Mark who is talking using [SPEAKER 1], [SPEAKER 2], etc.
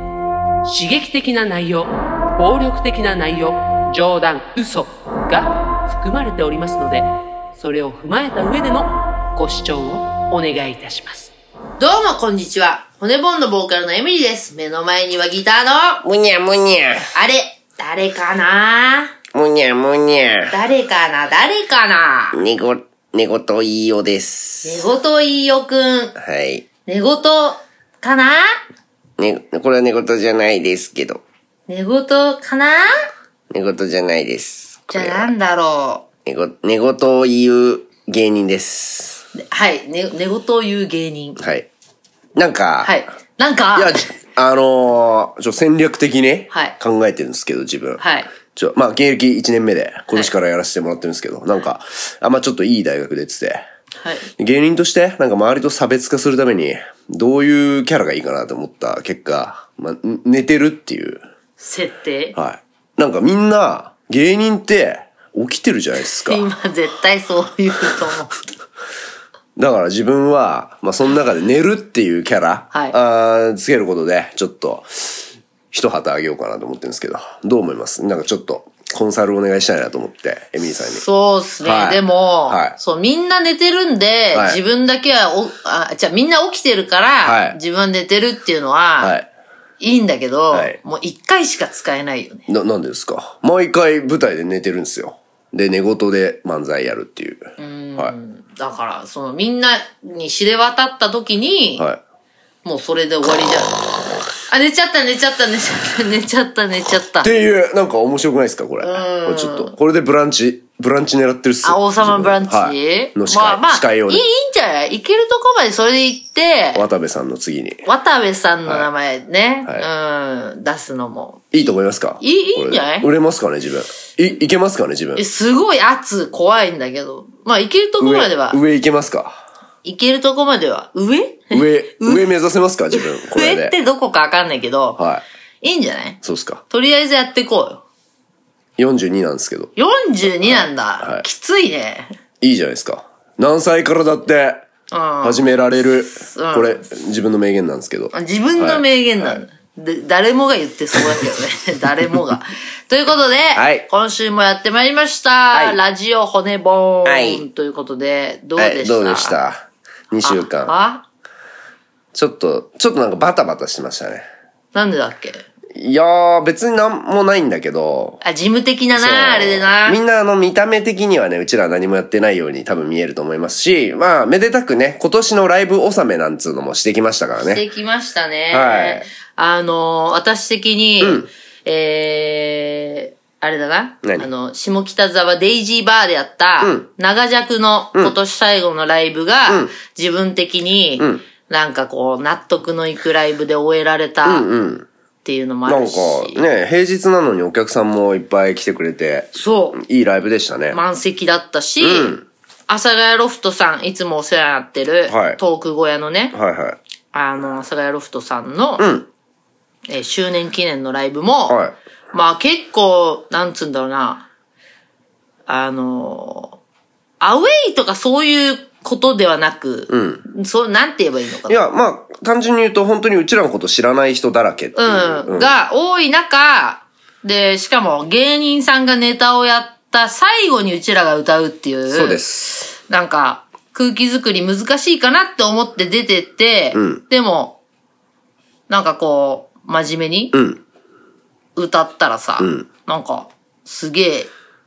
[SPEAKER 1] 刺激的な内容暴力的な内容冗談嘘が含まれておりますのでそれを踏まえた上でのご視聴をお願いいたします
[SPEAKER 2] どうも、こんにちは。骨ボンのボーカルのエミリーです。目の前にはギターの、あ
[SPEAKER 3] むにゃむにゃ、
[SPEAKER 2] れ、誰かな
[SPEAKER 3] むにゃむにゃ、
[SPEAKER 2] 誰かな誰かな
[SPEAKER 3] 寝ご、寝言言いようです。
[SPEAKER 2] 寝言いいよくん。
[SPEAKER 3] はい。
[SPEAKER 2] 寝言、かな
[SPEAKER 3] ね、これは寝言じゃないですけど。
[SPEAKER 2] 寝言、かな
[SPEAKER 3] 寝言じゃないです。
[SPEAKER 2] じゃあなんだろ
[SPEAKER 3] 寝ご寝言を言う芸人です。
[SPEAKER 2] う。はい、ね、寝言を言う芸人。
[SPEAKER 3] はい。なんか、
[SPEAKER 2] はい。なんか、
[SPEAKER 3] いや、じあのー、ちょ、戦略的ね、
[SPEAKER 2] はい
[SPEAKER 3] 考えてるんですけど、自分。
[SPEAKER 2] はい。
[SPEAKER 3] ちょ、まあ、芸歴1年目で、今年からやらせてもらってるんですけど、なんか、あんまちょっといい大学出てて、
[SPEAKER 2] はい。
[SPEAKER 3] 芸人として、なんか周りと差別化するために、どういうキャラがいいかなと思った結果、まあ、ん寝てるっていう。
[SPEAKER 2] 設定。
[SPEAKER 3] はい。なんかみんな、芸人って起きてるじゃないですか。
[SPEAKER 2] 今、絶対そう言うと思う。
[SPEAKER 3] だから自分は、まあその中で寝るっていうキャラ、
[SPEAKER 2] はい
[SPEAKER 3] あーつけることで、ちょっと、一旗あげようかなと思ってるんですけど、どう思いますなんかちょっと、コンサルお願いしたいなと思って、エミリーさんに。
[SPEAKER 2] そうですね。
[SPEAKER 3] はい
[SPEAKER 2] でも、
[SPEAKER 3] はい
[SPEAKER 2] そう、みんな寝てるんで、
[SPEAKER 3] はい
[SPEAKER 2] 自分だけはお、あ、じゃあみんな起きてるから、
[SPEAKER 3] はい
[SPEAKER 2] 自分は寝てるっていうのは、
[SPEAKER 3] はい。
[SPEAKER 2] い、いんだけど、
[SPEAKER 3] はい
[SPEAKER 2] もう一回しか使えないよね。
[SPEAKER 3] な、なんでですか毎回舞台で寝てるんですよ。で、寝言で漫才やるっていう。はい。
[SPEAKER 2] だから、そのみんなに知れ渡った時に、
[SPEAKER 3] はい。
[SPEAKER 2] もうそれで終わりじゃん。あ、寝ちゃった、寝ちゃった、寝ちゃった、寝ちゃった、寝ちゃった
[SPEAKER 3] っ。ていう、なんか面白くないですかこれ。これちょっと。これでブランチ、ブランチ狙ってるっすよ。
[SPEAKER 2] あ、王様ブランチ、
[SPEAKER 3] はい、の司会、
[SPEAKER 2] まあま
[SPEAKER 3] 司
[SPEAKER 2] あ、い
[SPEAKER 3] 会
[SPEAKER 2] い
[SPEAKER 3] を
[SPEAKER 2] いい
[SPEAKER 3] ね
[SPEAKER 2] ん、じゃないいけるとこまでそれで行って、
[SPEAKER 3] 渡部さんの次に。
[SPEAKER 2] 渡部さんの名前ね、
[SPEAKER 3] はい
[SPEAKER 2] うん、出すのも
[SPEAKER 3] いいと思いますか
[SPEAKER 2] いいいいんじゃない
[SPEAKER 3] これで売れますかね自分。い、いけますかね自分
[SPEAKER 2] え、。すごい圧怖いんだけど。まあ、いけるとこまでは。
[SPEAKER 3] 上いけますか
[SPEAKER 2] いけるとこまでは。上
[SPEAKER 3] 上、上目指せますか自分。これ
[SPEAKER 2] 上っ
[SPEAKER 3] で。
[SPEAKER 2] てどこかわかんないけど、
[SPEAKER 3] はい。
[SPEAKER 2] い、いんじゃない
[SPEAKER 3] そうっすか。
[SPEAKER 2] とりあえずやっていこ
[SPEAKER 3] 42なんですけど。
[SPEAKER 2] うよ。42なんだ。
[SPEAKER 3] はい
[SPEAKER 2] きついね。
[SPEAKER 3] いいじゃないですか。何歳からだって、
[SPEAKER 2] うん。
[SPEAKER 3] 始められる。
[SPEAKER 2] うん
[SPEAKER 3] これ、自分の名言なんですけど。
[SPEAKER 2] 自分の名言なんだ。で誰もが言ってそうだけど ね。誰もが。ということで、
[SPEAKER 3] はい
[SPEAKER 2] 今週もやってまいりました。
[SPEAKER 3] い
[SPEAKER 2] ラジオ骨ボーン、
[SPEAKER 3] はい
[SPEAKER 2] ということで、どう
[SPEAKER 3] はい
[SPEAKER 2] でした、
[SPEAKER 3] どうでした2週間。
[SPEAKER 2] あ
[SPEAKER 3] ちょっと、ちょっとなんかバタバタしてましたね。
[SPEAKER 2] なんでだっけ
[SPEAKER 3] いやー、別になんもないんだけど。
[SPEAKER 2] あ、事務的な
[SPEAKER 3] そう
[SPEAKER 2] な、あれでな。
[SPEAKER 3] みんなあの見た目的にはね、うちらは何もやってないように多分見えると思いますし、まあ、めでたくね、今年のライブ納めなんつうのもしてきましたから
[SPEAKER 2] し
[SPEAKER 3] ね。
[SPEAKER 2] てきましたね。
[SPEAKER 3] はい
[SPEAKER 2] あの、私的に、えー、あれだな。
[SPEAKER 3] 何
[SPEAKER 2] あの、下北沢デイジーバーでやった、長尺の今年最後のライブが、自分的に、なんかこう、納得のいくライブで終えられたっていうのもあ
[SPEAKER 3] なん
[SPEAKER 2] る
[SPEAKER 3] か
[SPEAKER 2] し。
[SPEAKER 3] ね、平日なのにお客さんもいっぱい来てくれて、
[SPEAKER 2] そう。
[SPEAKER 3] いいライブでしたね。
[SPEAKER 2] 満席だったし、阿佐ヶ谷ロフトさん、いつもお世話になってる、
[SPEAKER 3] はい
[SPEAKER 2] トーク小屋のね、
[SPEAKER 3] はいは
[SPEAKER 2] あの、阿佐ヶ谷ロフトさんの、
[SPEAKER 3] ん
[SPEAKER 2] えー周年記念のライブも、
[SPEAKER 3] い。はい。
[SPEAKER 2] まあ結構、なんつうんだろうな、あのーアウェイとかそういうことではなく、そう、なんて言えばいいのか
[SPEAKER 3] い
[SPEAKER 2] な。
[SPEAKER 3] や、まあ、単純に言うと本当にうちらのこと知らない人だらけっていう。
[SPEAKER 2] うん、が多い中、で、しかも芸人さんがネタをやった最後にうちらが歌うっていう。
[SPEAKER 3] そうで。す。
[SPEAKER 2] なんか、空気作り難しいかなって思って出てって、でも、なんかこう、真面目に、
[SPEAKER 3] ん
[SPEAKER 2] 歌ったらさ、なんか、すげえ、